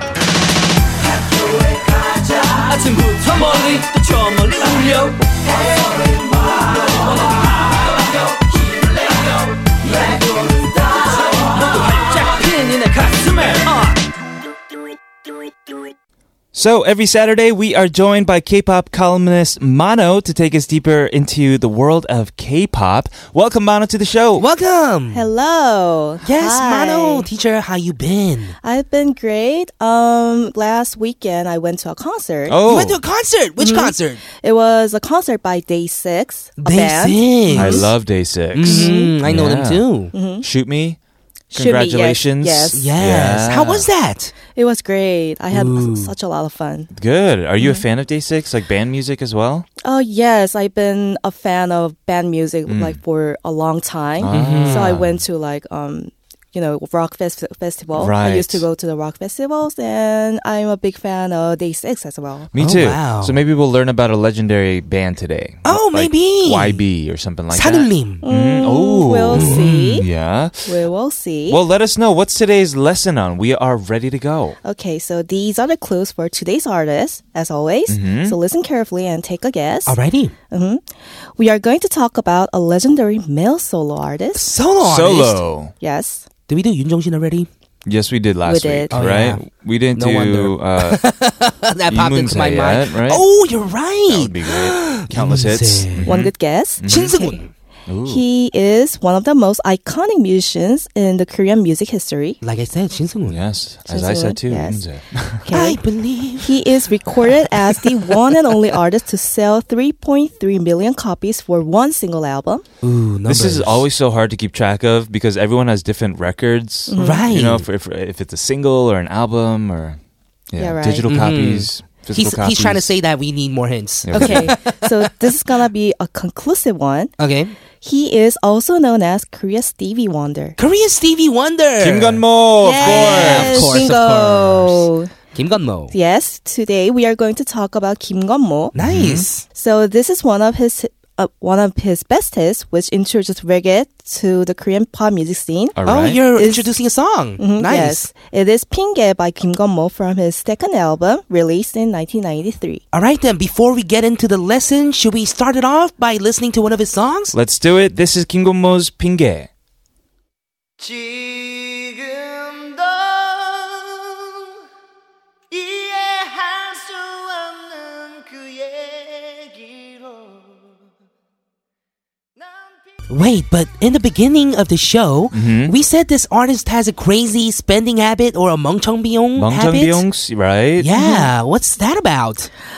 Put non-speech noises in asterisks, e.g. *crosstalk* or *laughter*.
아침부터 멀리 또 저 멀리 울려 너도 활짝 핀 이내 가슴에 어. So every Saturday, we are joined by K-pop columnist Mono to take us deeper into the world of K-pop. Welcome, Mono, to the show. Welcome. Hello. Yes, Hi. Mano, teacher, how you been? I've been great. Um, last weekend I went to a concert. You Oh, went to a concert. Which concert? It was a concert by Day Six. a Day band. Six. I love Day 6 Mm, I know Yeah. them too. Shoot me. Should be, yes, Congratulations. Yes, Yes. How was that? It was great. I had such a lot of fun. Good. Are you Mm-hmm. a fan of Day Six, like band music as well? Oh yes, I've been a fan of band music Mm. like for a long time. Ah. So I went to like um you know rock fest- festival. Right. I used to go to the rock festivals, and I'm a big fan of Day Six as well. Me Oh, too. wow. So maybe we'll learn about a legendary band today. Oh, Like maybe. YB or something like that. Sanulim. Mm, oh, We'll see. Yeah. We will see. Well, let us know what's today's lesson on. We are ready to go. Okay, so these are the clues for today's artist, as always. So listen carefully and take a guess. Alrighty. We are going to talk about a legendary male solo artist. Solo. artist. Solo. Yes. Did we do Yun Jong Shin already? Yes, we did last We did. week, Oh, right? We didn't No do *laughs* uh, *laughs* that popped into my Imunse yet, mind. right? Oh, you're that right. would be great. Countless hits. One good guess. Shin Okay. He is one of the most iconic musicians in the Korean music history. Like I said, Shin Seung-woon. Yes, as I said too. *laughs* Yes. Moonse. Okay. I believe. He is recorded as the one and only artist to sell 3.3 million copies for one single album. Ooh, numbers. This is always so hard to keep track of because everyone has different records. Right. You know, if, if, if it's a single or an album or yeah, Yeah, right. digital Mhm. copies, physical He's, copies. he's trying to say that we need more hints. Yeah. Okay, so this is gonna be a conclusive one. Okay. He is also known as Korea's Stevie Wonder. Korean Stevie Wonder. *laughs* Kim Gunmo, yes, Oh, of course. course, of bingo. Kim Gunmo. Yes, today we are going to talk about Kim Gunmo. Nice. So this is one of his uh, one of his best hits, which introduced reggae to the Korean pop music scene. All Oh, right. you're Is- introducing a song. Mm-hmm. Mhm, Nice. Yes, it is Pinge by Kim Gunmo from his second album, released in 1993. All right, then, before we get into the lesson, should we start it off by listening to one of his songs? Let's do it. This is Kim Gunmo's Pinge. 지금도 이해할 수 없는 그 얘기로 난 비- Wait, but in the beginning of the show, we said this artist has a crazy spending habit or a mongcheongbyung Bang Jang habit. Byung's, right? Yeah, what's that about?